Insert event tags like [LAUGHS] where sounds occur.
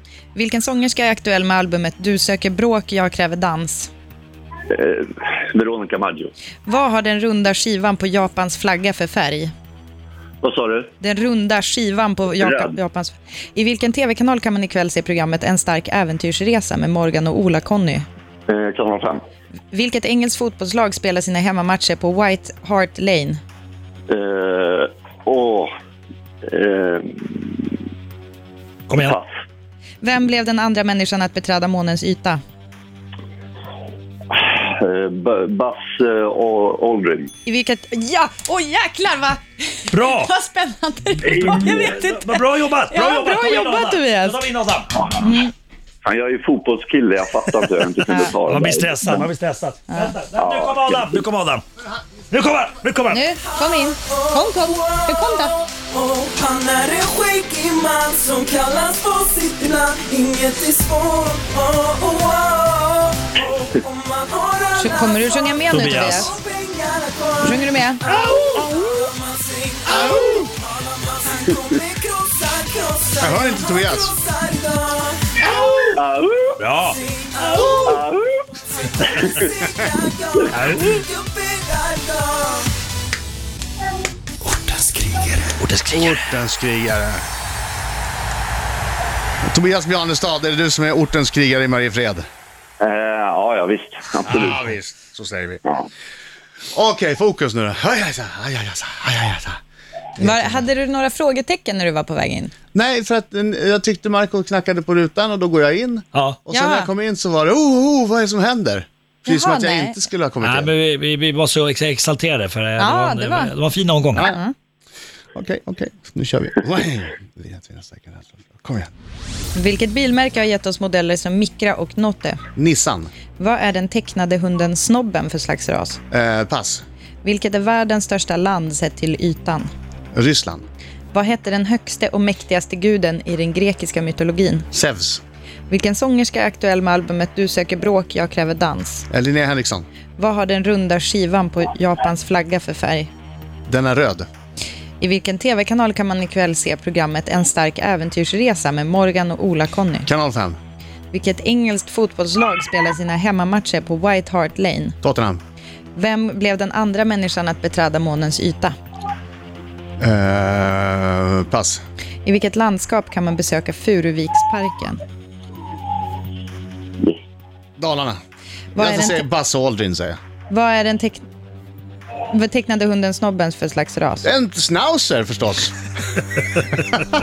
Vilken sångerska är aktuell med albumet Du söker bråk, jag kräver dans? Eh, Veronica Maggio. Vad har den runda skivan på Japans flagga för färg? Vad sa du? Den runda skivan på Jaka- Röd. Japans... I vilken tv-kanal kan man ikväll se programmet En stark äventyrsresa med Morgan och Ola-Conny? Eh, Kanal 5. Vilket engelskt fotbollslag spelar sina hemmamatcher på White Hart Lane? Eh, åh. Eh, Kom igen. pass. Vem blev den andra människan att beträda månens yta? Eh, B- Buzz eh, Ol- Aldrin. I vilket... Ja! Åh jäklar vad, Bra! [LAUGHS] vad spännande det var! Jag vet inte. Vad Bra jobbat! Bra Ja, jobbat, bra Ta in jobbat, Adam. Tobias. Då tar vi in Adam. Fan, jag är ju fotbollskille. Jag fattar inte hur jag inte kunde ta det. Man blir där. stressad, man blir stressad. Vänta, vänta, nu kommer Adam, nu kommer Adam. Nu kommer han, nu kommer han. Nu, kom in. Kom, kom. Nu, kom då. Och han är en skäggig man som kallas på sitt namn Inget är svårt, oh, oh, oh. Om man har Så alla kommer du sjunga med nu Tobias. Tobias? och pengarna kvar Sjunger du med? Talar man sig ut, talar man sig kommer krossa, krossa Jag hör inte Tobias. krossar idag. Ah, uh, [LAUGHS] ah, Bra! uh. Segrar jag, tänker bära idag. Ortens krigare. Tobias Bjarnestad, är det du som är ortens krigare i Mariefred? Eh, ja, ja, visst. Absolut. Ah. Ja, visst. Så säger vi. Ja. Okej, fokus nu då. Aj, aj, aj, aj, aj, aj, aj. Var, hade du några frågetecken när du var på väg in? Nej, för att eh, jag tyckte Marco knackade på rutan och då går jag in. Ja. Och sen Ja. när jag kom in så var det, oh, oh vad är det som händer? Precis som Jaha, att jag nej. inte skulle ha kommit Nej, in. men vi, vi, vi var så ex- exalterade för eh, det, Ja, var, en- det var- det var en fin omgång. Okej, okej, nu kör vi. Vet vi nästa kan alltså. Kom igen. Vilket bilmärke har gett oss modeller som Micra och Note? Nissan, Vad är den tecknade hunden Snobben för slags ras? eh, pass. Vilket är världens största land sett till ytan? Ryssland, Vad hette den högste och mäktigaste guden i den grekiska mytologin? Zeus, Vilken sångerska är aktuell med albumet Du söker bråk, jag kräver dans? Eh, Linnea Henriksson. Vad har den runda skivan på Japans flagga för färg? Den är röd. I vilken tv-kanal kan man ikväll se programmet En stark äventyrsresa med Morgan och Ola-Conny? Kanal 5, Vilket engelskt fotbollslag spelar sina hemmamatcher på White Hart Lane? Tottenham, Vem blev den andra människan att beträda månens yta? eh, eh, pass. I vilket landskap kan man besöka Furuviksparken? Dalarna. Vad är jag den- ska säga Buzz Aldrin säger Vad är den teck... Vad tecknade hunden Snobben för slags ras? jag. En schnauzer förstås.